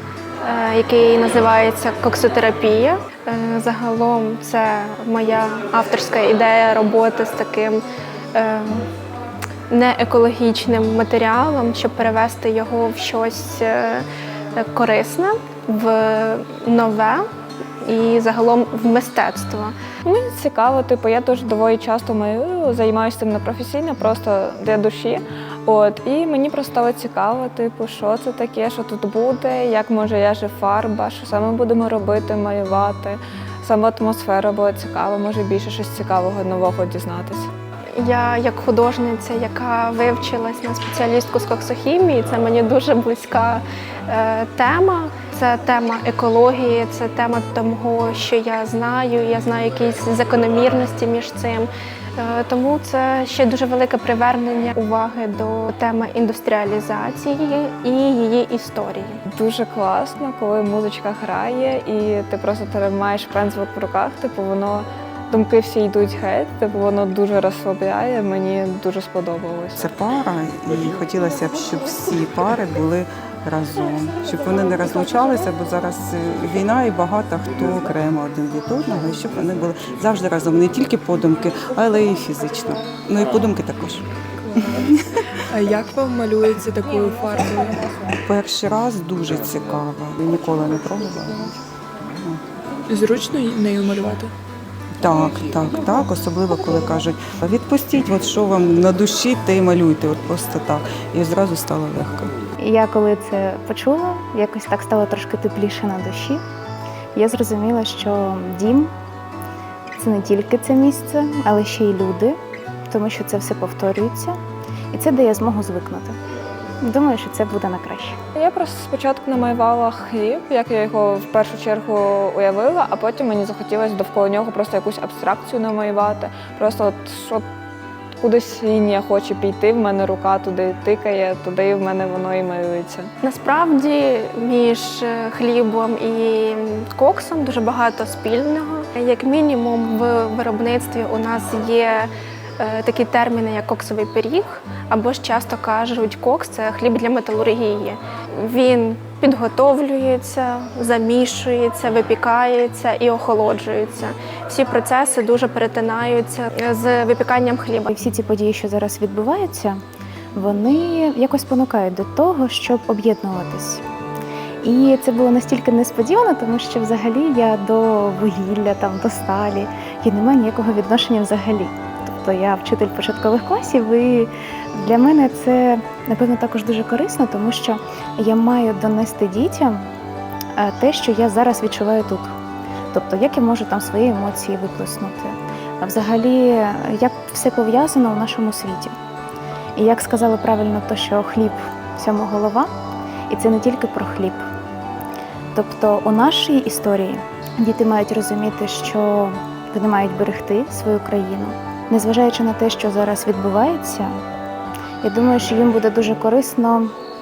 е, який називається коксотерапія. Е, Загалом це моя авторська ідея роботи з таким е, неекологічним матеріалом, щоб перевести його в щось корисне, в нове і загалом в мистецтво. Мені цікаво, типу, я дуже доволі часто малюю, займаюся цим не професійно, просто для душі. От і мені просто стало цікаво, типу, що це таке, що тут буде, як може ляже фарба, що саме будемо робити, малювати. Саме атмосфера була цікава, може більше щось цікавого нового дізнатися. Я як художниця, яка вивчилась на спеціалістку з коксохімії, це мені дуже близька е, тема. Це тема екології, це тема того, що я знаю. Я знаю якісь закономірності між цим. Е, тому це ще дуже велике привернення уваги до теми індустріалізації і її історії. Дуже класно, коли музичка грає, і ти просто тримаєш пензлик в руках, типу воно. Думки всі йдуть геть, типу воно дуже розслабляє, мені дуже сподобалось. Це пара, і хотілося б, щоб всі пари були разом, щоб вони не розлучалися, бо зараз е, війна і багато хто окремо один від одного, і щоб вони були завжди разом, не тільки подумки, але і фізично. Ну і подумки також. А як вам малюється такою фарбою? Перший раз дуже цікаво. Ніколи не пробувала. Зручно нею малювати? Так, так, так. Особливо коли кажуть, відпустіть, от що вам на душі, те й малюйте. От просто так. І зразу стало легко. Я коли це почула, якось так стало трошки тепліше на душі. Я зрозуміла, що дім це не тільки це місце, але ще й люди, тому що це все повторюється, і це дає змогу звикнути. Думаю, що це буде на краще. Я просто спочатку намалювала хліб, як я його в першу чергу уявила, а потім мені захотілося довкола нього просто якусь абстракцію намалювати. Просто от що кудись лінія хоче піти, в мене рука туди тикає, туди в мене воно і малюється. Насправді між е, хлібом і коксом дуже багато спільного. Як мінімум, в виробництві у нас є такі терміни, як коксовий пиріг, або ж часто кажуть, кокс це хліб для металургії. Він підготовлюється, замішується, випікається і охолоджується. Всі процеси дуже перетинаються з випіканням хліба. І всі ці події, що зараз відбуваються, вони якось спонукають до того, щоб об'єднуватись. І це було настільки несподівано, тому що взагалі я до вугілля, там, до сталі, я не маю ніякого відношення взагалі. Тобто я вчитель початкових класів, і для мене це напевно також дуже корисно, тому що я маю донести дітям е, те, що я зараз відчуваю тут. Тобто, як я можу там свої емоції виплеснути. А взагалі, як все пов'язано в нашому світі. І як сказали правильно, то що хліб всьому голова, і це не тільки про хліб. Тобто, у нашій історії діти мають розуміти, що вони мають берегти свою країну, незважаючи на те, що зараз відбувається. Я думаю, що їм буде дуже корисно